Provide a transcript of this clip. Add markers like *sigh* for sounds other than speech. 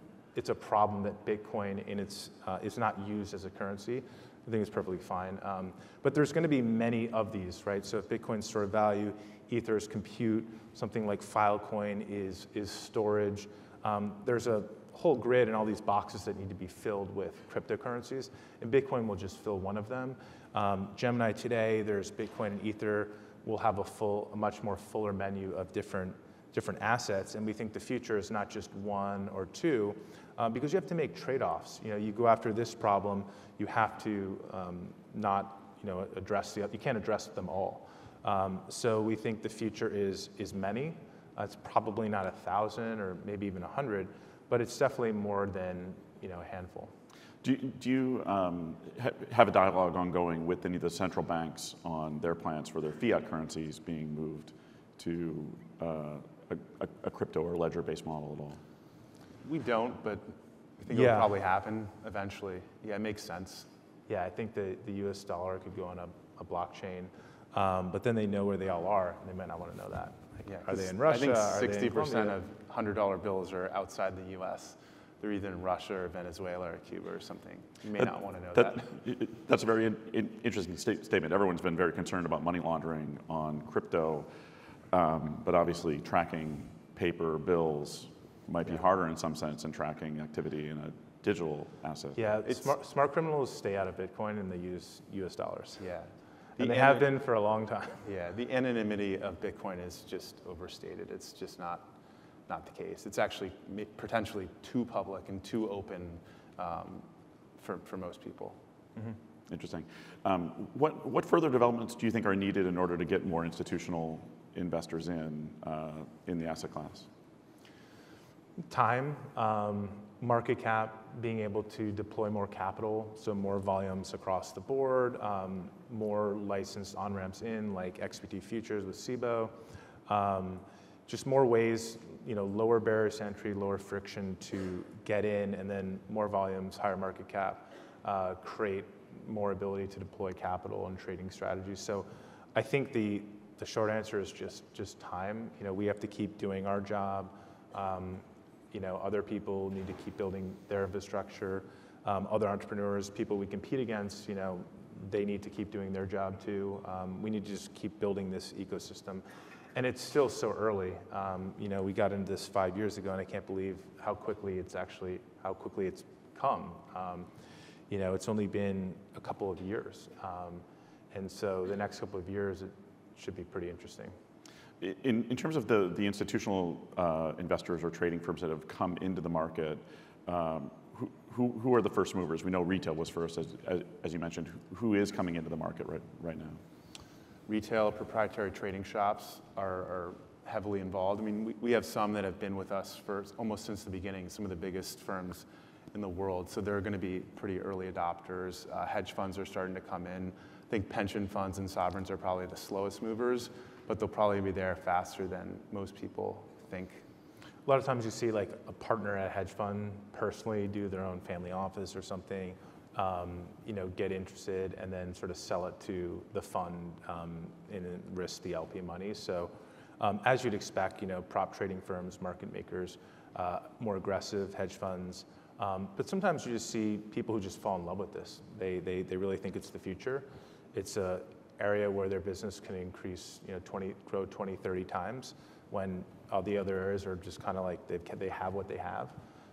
it's a problem that Bitcoin in its uh, is not used as a currency. I think it's perfectly fine. Um, but there's going to be many of these, right? So if Bitcoin's store of value, Ether is compute, something like Filecoin is is storage. Um, there's a whole grid and all these boxes that need to be filled with cryptocurrencies, and Bitcoin will just fill one of them. Um, Gemini today, there's Bitcoin and Ether. We'll have a full, a much more fuller menu of different different assets, and we think the future is not just one or two, uh, because you have to make trade-offs. You know, you go after this problem, you have to um, not, you know, address the, you can't address them all. Um, so we think the future is is many. Uh, it's probably not a thousand or maybe even a hundred, but it's definitely more than you know a handful. Do you, do you um, ha- have a dialogue ongoing with any of the central banks on their plans for their fiat currencies being moved to uh, a, a, a crypto or ledger-based model at all? We don't, but I think Yeah. it'll probably happen eventually. Yeah, it makes sense. Yeah, I think the, the US dollar could go on a, a blockchain, um, but then they know where they all are, and they might not want to know that. Like, Yeah, are they in Russia? I think Are they in 60% Colombia? of $100 bills are outside the US. They're either in Russia or Venezuela or Cuba or something. You may not want to know that. i- That's a very in, in- interesting sta- statement. Everyone's been very concerned about money laundering on crypto, um, but obviously tracking paper bills might be harder in some sense than tracking activity in a digital asset. Yeah, It's- smart, smart criminals stay out of Bitcoin and they use US dollars. Yeah. And The they have been for a long time. *laughs* Yeah, the anonymity of Bitcoin is just overstated. It's just not, not the case. It's actually potentially too public and too open um, for, for most people. Interesting. Um, what, what further developments do you think are needed in order to get more institutional investors in, uh, in the asset class? Time, um, market cap, being able to deploy more capital, so more volumes across the board, um, more licensed on ramps in, like XBT Futures with CBOE. Um, just more ways, you know, lower barriers to entry, lower friction to get in, and then more volumes, higher market cap, uh, create more ability to deploy capital and trading strategies. So I think the, the short answer is just, just time. You know, we have to keep doing our job. Um, you know, other people need to keep building their infrastructure. Um, other entrepreneurs, people we compete against, you know, they need to keep doing their job too. Um, we need to just keep building this ecosystem. And it's still so early. Um, you know, we got into this five years ago, and I can't believe how quickly it's actually, how quickly it's come. Um, you know, it's only been a couple of years. Um, and so the next couple of years, should be pretty interesting. In, in terms of the, the institutional uh, investors or trading firms that have come into the market, um, who, who, who are the first movers? We know retail was first, as, as, as you mentioned. Who is coming into the market right, right now? Retail proprietary trading shops are, are heavily involved. I mean, we, we have some that have been with us for almost since the beginning, some of the biggest firms in the world. So they're going to be pretty early adopters. Uh, hedge funds are starting to come in. I think pension funds and sovereigns are probably the slowest movers, but they'll probably be there faster than most people think. A lot of times you see like a partner at a hedge fund personally do their own family office or something, um, you know, get interested and then sort of sell it to the fund um, and risk the LP money. So um, as you'd expect, you know, prop trading firms, market makers, uh, more aggressive hedge funds. Um, but sometimes you just see people who just fall in love with this. They, they, they really think it's the future. It's a area where their business can increase, you know, 20, grow 20, 30 times when all the other areas are just kind of like they've, they have what they have.